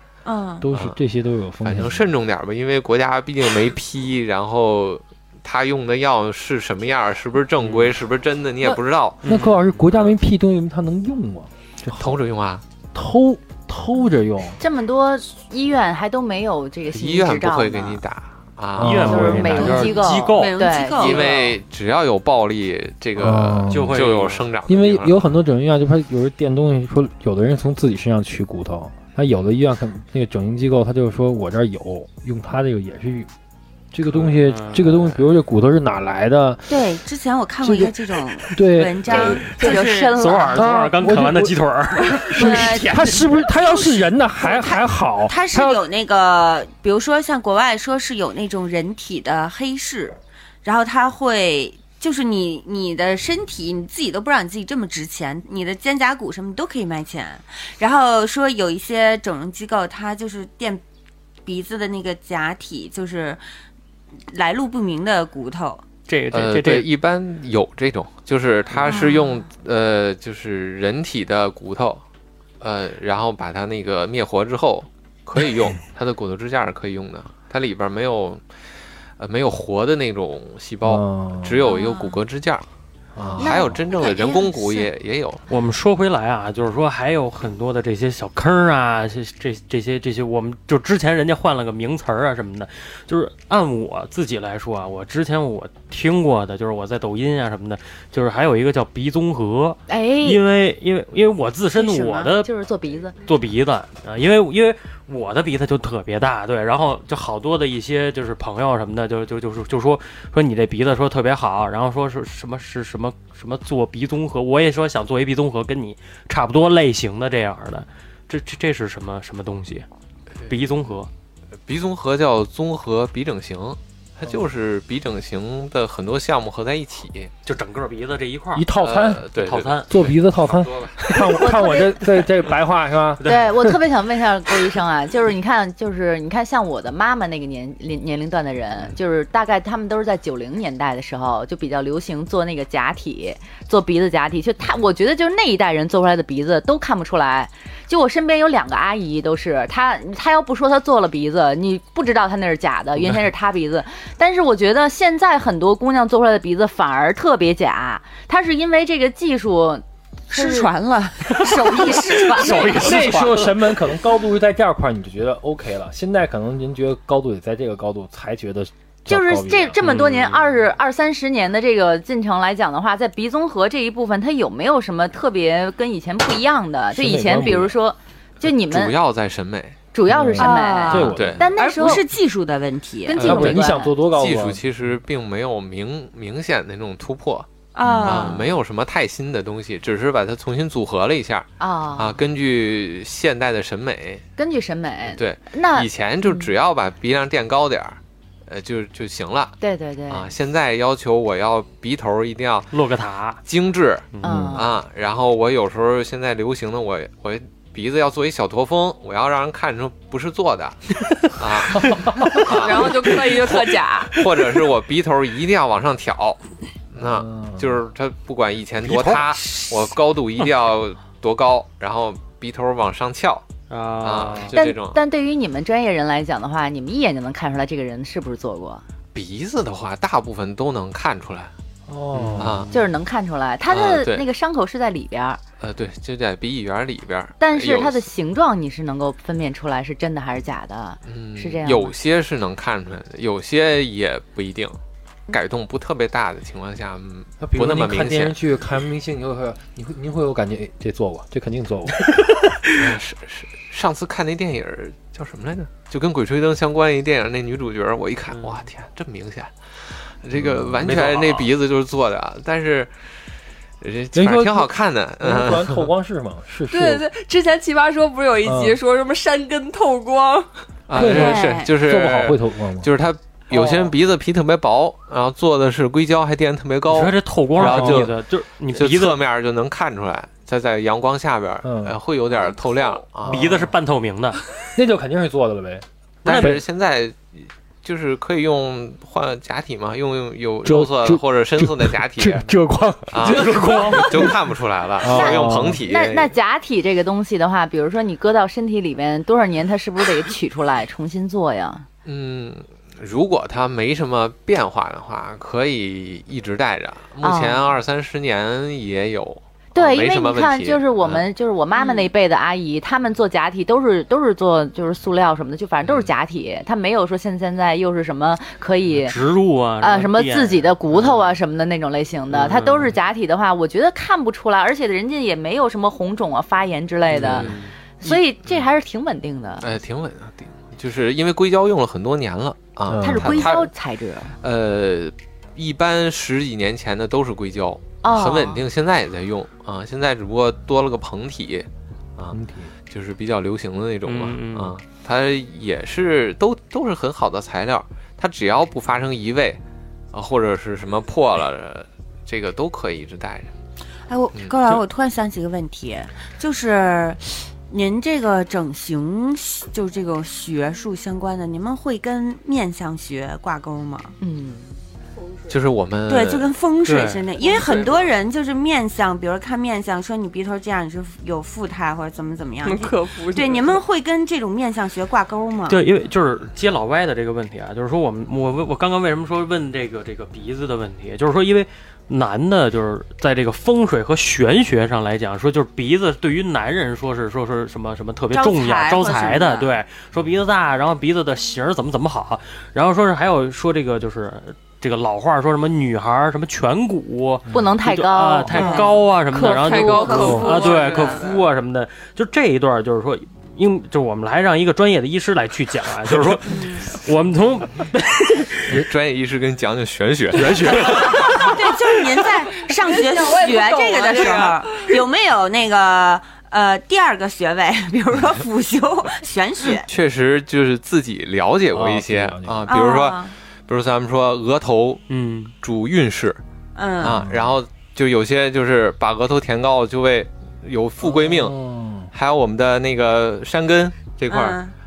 嗯，都是啊这些都有风反险正的。慎重点吧，因为国家毕竟没批，然后他用的药是什么样儿，是不是正规，是不是真的，你也不知道，嗯那柯老师，国家没屁东西，为什么他能用啊？就偷着用啊。偷偷着用，这么多医院还都没有这个信息医院执不照会呢给你打，啊哦医院不就会是给你美打，容就是机机构美容机对构，因为只要有暴力，这个嗯就会就有生长的地因方，为有很多整形医院就怕有人垫东西，说有的人从自己身上取骨头，他有的医院看那个整形机构，他就是说我这儿有，用他这个也是这个东西嗯，这个东西，比如这骨头是哪来的？对，之前我看过一个这种对，文章，这就就是深了。昨晚昨啊晚刚啃完的鸡腿儿，对，他是不是他要是人呢，还还好，它是他要有那个，比如说像国外说是有那种人体的黑市，然后它会就是你你的身体你自己都不知道你自己这么值钱，你的肩胛骨什么都可以卖钱。然后说有一些整容机构，它就是垫鼻子的那个假体，就是来路不明的骨头。这这呃，这对，这一般有这种，就是它是用、呃，就是人体的骨头，呃，然后把它那个灭活之后可以用，它的骨头支架是可以用的，它里边没有呃没有活的那种细胞，嗯只有一个骨骼支架，啊还有真正的人工骨也也有，我们说回来啊，就是说还有很多的这些小坑儿啊，这这这些这些，我们就之前人家换了个名词儿啊什么的，就是按我自己来说啊，我之前我听过的，就是我在抖音啊什么的，就是还有一个叫鼻综合，哎，因为因为因为我自身为什么我的就是做鼻子，做鼻子啊，因为因为我的鼻子就特别大，对，然后就好多的一些就是朋友什么的，就就就是就说说你这鼻子说特别好，然后说是什么是什么什么做鼻综合，我也说想做一鼻综合，跟你差不多类型的这样的，这这这是什么什么东西？鼻综合鼻综合叫综合鼻整形。它就是鼻整形的很多项目合在一起，就整个鼻子这一块儿一套餐呃、对套餐，做鼻子套餐，多吧看 我看我这这这白话是吧？对对我特别想问一下郭医生啊，就是你看，就是你看，像我的妈妈那个年年年龄段的人，就是大概他们都是在九零年代的时候就比较流行做那个假体，做鼻子假体。就他，我觉得就是那一代人做出来的鼻子都看不出来。就我身边有两个阿姨都是，她她要不说她做了鼻子，你不知道她那是假的，原先是她鼻子。但是我觉得现在很多姑娘做出来的鼻子反而特别假，她是因为这个技术。失传了， 手 艺失传了，手艺那时候审美可能高度是在这块儿，你就觉得 OK 了。现在可能您觉得高度得在这个高度才觉得叫就高一点，是这这么多年二十二三十年的这个进程来讲的话，在鼻综合这一部分，它有没有什么特别跟以前不一样的？就审美以前观不比一样如说，就你主们要在审美，主要是审啊美，对我对但那而时候不是技术的问题跟技要嗯术不没你想关。做多高度啊？技术其实并没有明明显的那种突破啊、啊，没有什么太新的东西，只是把它重新组合了一下啊，啊，根据现代的审美，根据审美，对，哎那以前就只要把鼻梁垫高点儿，呃，就就行了对对对，啊。现在要求我要鼻头一定要洛克塔，精致嗯啊，然后我有时候现在流行的我我。鼻子要做一小驼峰，我要让人看出不是做的啊， 然后就刻意就特假，或者是我鼻头一定要往上挑，那、嗯就是它不管以前多塌，我高度一定要多高，然后鼻头往上翘啊啊，就但这种。但对于你们专业人来讲的话，你们一眼就能看出来这个人是不是做过，鼻子的话，大部分都能看出来哦，啊，就是能看出来他啊的对那个伤口是在里边儿，呃，对，就在鼻翼缘里边儿。但是有它的形状你是能够分辨出来是真的还是假的。嗯是这样吗有些是能看出来的，有些也不一定。改动不特别大的情况下，嗯那比如不那您么看明电视显。剧、看明星，你会你会您会有感觉，哎，这做过，这肯定做过。呃是是，上次看那电影儿叫什么来着？就跟《鬼吹灯》相关一电影，那女主角儿我一看，嗯哇天，这么明显，这个完没错全啊那鼻子就是做的，啊但是人人反正说挺好看的，不嗯，然透光是 吗？是是。对对，之前奇葩说不是有一集嗯说什么山根透光，啊，对是是，就是做不好会哦透光吗？就是他有些人鼻子皮特别薄，然后做的是硅胶，还垫得特别你高说，这透光然是后什么就意思？就是你就鼻侧子面儿就能看出来，它在阳光下边儿，嗯呃，会有点儿透亮啊，鼻子是半透明的，那就肯定是做的了呗。但那是现在。就是可以用换假体嘛，用用有遮肉色遮或者深色的假体，这光啊，就看不出来 了，哦我用膨体。那那假体这个东西的话，比如说你搁到身体里面多少年，它是不是得取出来重新做呀？嗯，如果它没什么变化的话，可以一直戴着。目前二三十年也有，哦啊对，因没为什么你问题看，就是我们、就是我妈妈那一辈的阿姨，她们做假体都是都是做就是塑料什么的，就反正都是假体，她没有说现现在又是什么可以。植入啊啊，什么电自己的骨头啊，什么的那种类型的，嗯它都是假体的话，我觉得看不出来，而且人家也没有什么红肿啊、发炎之类的，嗯所以这还是挺稳定的。哎，挺稳啊，挺，就是因为硅胶用了很多年了啊嗯，它是硅它胶材质，呃，一般十几年前的都是硅胶，哦很稳定，现在也在用啊。现在只不过多了个膨体，啊，就是比较流行的那种嘛、嗯嗯啊。它也是都都是很好的材料，它只要不发生移位啊，或者是什么破了，这个都可以一直带着。哎，我嗯高老师，就我突然想起一个问题，就是您这个整形就是这个学术相关的，你们会跟面相学挂钩吗？嗯，就是我们对，就跟风水对是那，因为很多人就是面相，比如看面相说你鼻头这样你是有富态或者怎么怎么样能，克服。对，你们会跟这种面相学挂钩吗？对，因为就是接老歪的这个问题啊，就是说我们我我刚刚为什么说问这个这个鼻子的问题，就是说因为男的就是在这个风水和玄学上来讲，说就是鼻子对于男人说是说是什么什么特别重要招招财或财什的，么的对，说鼻子大，然后鼻子的形儿怎么怎么好，然后说是还有说这个就是这个老话说什么女孩儿什么颧骨，不能太就高，嗯啊，太高啊什么克的，然后太就高克夫啊，对，之类克的夫啊什么的，就这一段就是说。因就我们来让一个专业的医师来去讲啊，就是说，我们从呃专业医师跟讲讲玄学，玄学对，就是您在上 学学啊这个的时候，有没有那个呃第二个学位， 比如说辅修玄学？ 确实就是自己了解过一些哦自己了解啊，比如说，啊比如咱们说额头嗯，主运势，嗯啊，然后就有些就是把额头填高了就会有富贵命，哦还有我们的那个山根这这块儿，